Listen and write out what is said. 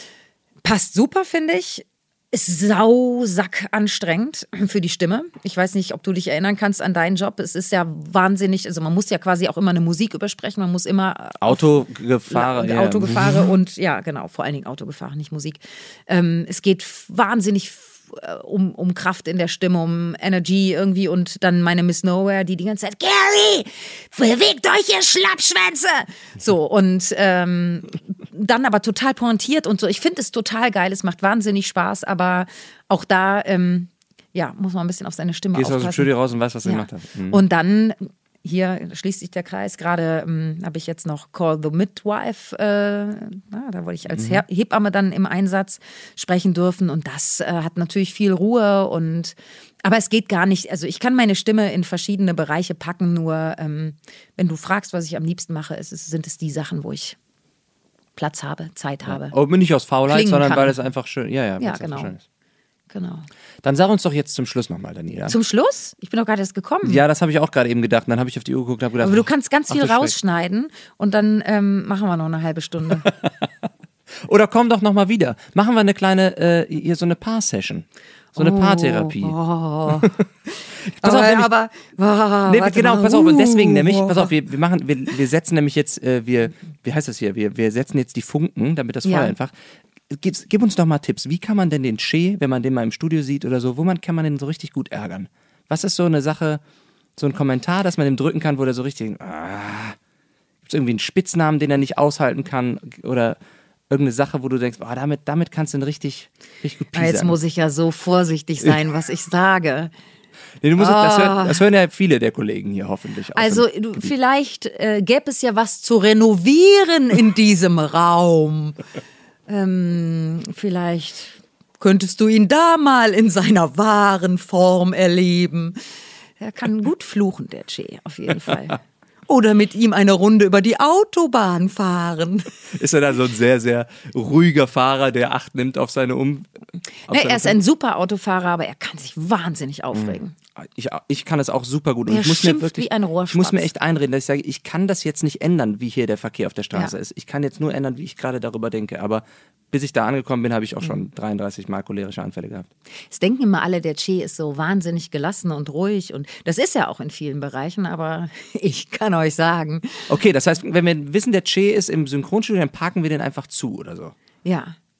Passt super, finde ich ist sausack anstrengend für die Stimme. Ich weiß nicht, ob du dich erinnern kannst an deinen Job. Es ist ja wahnsinnig, also man muss ja quasi auch immer eine Musik übersprechen. Man muss immer Autogefahren, ja. Autogefahren und ja, genau, vor allen Dingen Autogefahren, nicht Musik. Ähm, es geht wahnsinnig um, um Kraft in der Stimme, um Energy irgendwie und dann meine Miss Nowhere, die die ganze Zeit, Gary, bewegt euch, ihr Schlappschwänze! So, und ähm, dann aber total pointiert und so. Ich finde es total geil, es macht wahnsinnig Spaß, aber auch da, ähm, ja, muss man ein bisschen auf seine Stimme Gehst aufpassen. Gehst aus dem Studio raus und weißt, was du ja. gemacht hast. Mhm. Und dann hier schließt sich der Kreis. Gerade ähm, habe ich jetzt noch Call the Midwife, äh, na, da wollte ich als Her Hebamme dann im Einsatz sprechen dürfen und das äh, hat natürlich viel Ruhe und aber es geht gar nicht. Also ich kann meine Stimme in verschiedene Bereiche packen, nur ähm, wenn du fragst, was ich am liebsten mache, ist, sind es die Sachen, wo ich Platz habe, Zeit habe. Aber nicht aus Faulheit, Klingen sondern kann. weil es einfach schön, ja, ja, Ja, genau. schön ist. Genau. Dann sag uns doch jetzt zum Schluss nochmal, Daniela. Zum Schluss? Ich bin doch gerade erst gekommen. ja, das habe ich auch gerade eben gedacht. Und dann habe ich auf die Uhr geguckt und habe gedacht, Aber du kannst ganz ach, viel Schreck. rausschneiden und dann ähm, machen wir noch eine halbe Stunde. Oder komm doch nochmal wieder. Machen wir eine kleine, äh, hier so eine Paar-Session. So eine Paartherapie. Oh. Pass auf, aber, nämlich- aber oh, Nee, genau, mal. pass auf. Und deswegen Uh, nämlich, oh. pass auf, wir, wir machen, wir, wir setzen nämlich jetzt, äh, wir, wie heißt das hier? Wir, wir setzen jetzt die Funken, damit das Ja. Feuer einfach. Gib uns doch mal Tipps. Wie kann man denn den Che, wenn man den mal im Studio sieht oder so, wo man kann man den so richtig gut ärgern? Was ist so eine Sache, so ein Kommentar, dass man ihm drücken kann, wo der so richtig. Ah, Gibt es irgendwie einen Spitznamen, den er nicht aushalten kann? Oder irgendeine Sache, wo du denkst, ah, damit, damit kannst du ihn richtig, richtig gut Ah, Jetzt muss ich ja so vorsichtig sein, was ich sage. Nee, du musst, das, Ah. hören, das hören ja viele der Kollegen hier hoffentlich. Also du, vielleicht äh, gäbe es ja was zu renovieren in diesem Raum. Ähm, vielleicht könntest du ihn da mal in seiner wahren Form erleben. Er kann gut fluchen, der Che, auf jeden Fall. Oder mit ihm eine Runde über die Autobahn fahren. Ist er dann so ein sehr, sehr ruhiger Fahrer, der Acht nimmt auf seine Um. Auf Nee, seine er ist ein super Autofahrer, aber er kann sich wahnsinnig aufregen. Ich, ich kann das auch super gut. Und Er ich muss mir wirklich, wie ein ich muss mir echt einreden, dass ich sage, ich kann das jetzt nicht ändern, wie hier der Verkehr auf der Straße Ja. ist. Ich kann jetzt nur ändern, wie ich gerade darüber denke. Aber bis ich da angekommen bin, habe ich auch Mhm. schon 33 Mal cholerische Anfälle gehabt. Es denken immer alle, der Che ist so wahnsinnig gelassen und ruhig und das ist er auch in vielen Bereichen, aber ich kann euch sagen, Okay, das heißt, wenn wir wissen, der Che ist im Synchronstudio, dann parken wir den einfach zu oder so. ja,